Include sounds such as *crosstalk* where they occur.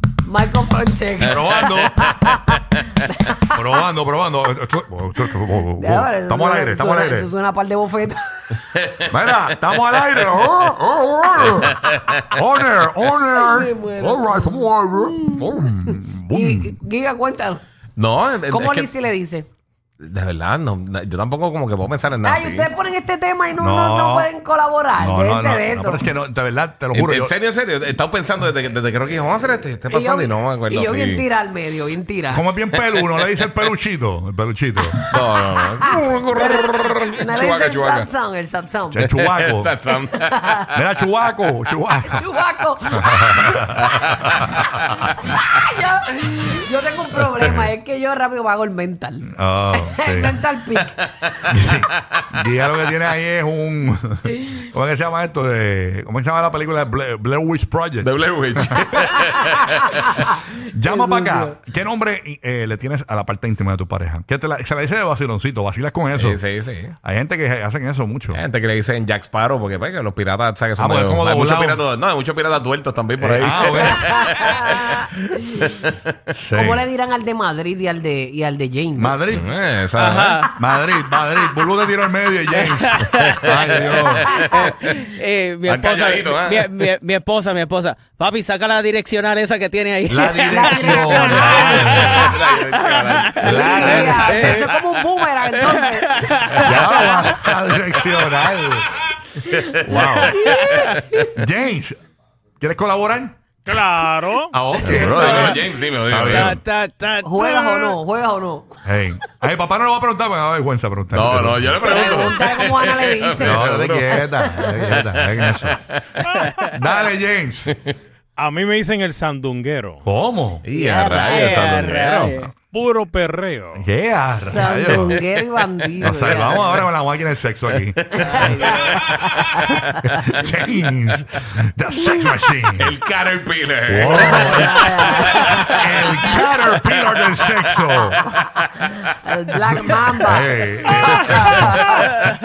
Michael Fonseca. Probando. probando, probando. Esto- esto- esto- Ya, pero eso Estamos al suena- aire, estamos al suena- aire. Eso suena a par de bofetas. *laughs* Mira, estamos al aire. Oh, oh, oh. On air, on *laughs* air. Ay, me muero. *laughs* All right, come on, bro. Oh, boom. Y- y- Giga, cuéntanos. No, es- es ¿Cómo que- Lizzy le dice? De verdad, no, no, yo tampoco como que puedo pensar en nada. Ay, así. ustedes ponen este tema y no, no, No. no pueden colaborar. No, no, Déjense no, de no, eso. pero es que no, de verdad, te lo En, juro. en yo- serio, en serio, he estado pensando desde, que- desde que Rocky dijo, vamos a hacer esto, y está pasando y, no me acuerdo. y yo sí. bien tira al medio, bien tira. Como es bien pelu, no le dice el peluchito. El peluchito. No, *laughs* No no, no. le dice chubaca, el sad chubaca. sound, el sad sound. El *laughs* chubaco. Sad Sam. Mira, chubaco, chubaco. *laughs* Chubaco. *laughs* yo, yo tengo un problema, es que yo rápido hago el mental. *laughs* Oh, El sí. mental *laughs* pick. Y ya lo que tiene ahí *laughs* es un. ¿Cómo es que se llama esto? De, ¿Cómo se llama la película? Blair, Blair Witch Project. The Blair Witch. Llama Qué para acá. sucio. ¿Qué nombre eh, le tienes a la parte íntima de tu pareja? Que te la, se la dice de vaciloncito, vacilas con eso. Sí, Eh, sí, sí. Hay gente que hacen eso mucho. Hay gente que le dicen Jack Sparrow porque pues, que los piratas, ¿sabes? que Ah, son porque medio- es como hay muchos doblado. piratas, no, hay muchos piratas tuertos también por ahí. Eh, ah, ok. Sí. ¿Cómo le dirán al de Madrid y al de, y al de James? Madrid. Eh, esa- Madrid, Madrid. Bulú te tiró al medio, James. *laughs* Ay, Dios. Eh, mi, Tan esposa, calladito, ¿eh? mi, mi- mi esposa, mi esposa. Papi, saca la direccional esa que tiene ahí. *laughs* La dirección. *laughs* La- Ah, Sí, La Eh, ya, dirección. Eso es como un boomerang, entonces. Ya va a direccionar. Wow. James, ¿quieres colaborar? Claro. Ah, ok. Bro, dime, James, dime, dime, Está dime. bien. ¿Juegas o no? ¿Juegas o no? Hey. Ay, papá no lo va a preguntar porque me da vergüenza preguntar. No, no, yo le pregunto. Pregúntale cómo Ana le *laughs* dice. No, no te quieta, no te quieta, en eso. Dale, James. A mí me dicen el sandunguero. ¿Cómo? Y a rayos, Eh, sandunguero. rayos. Puro perreo. ¿Qué a rayos? Sandunguero y bandido. Nos salvamos ahora con la máquina del sexo aquí. James, the sex machine. El caterpillar. Wow. El caterpillar del sexo. El Eh. Black Mamba. Hey.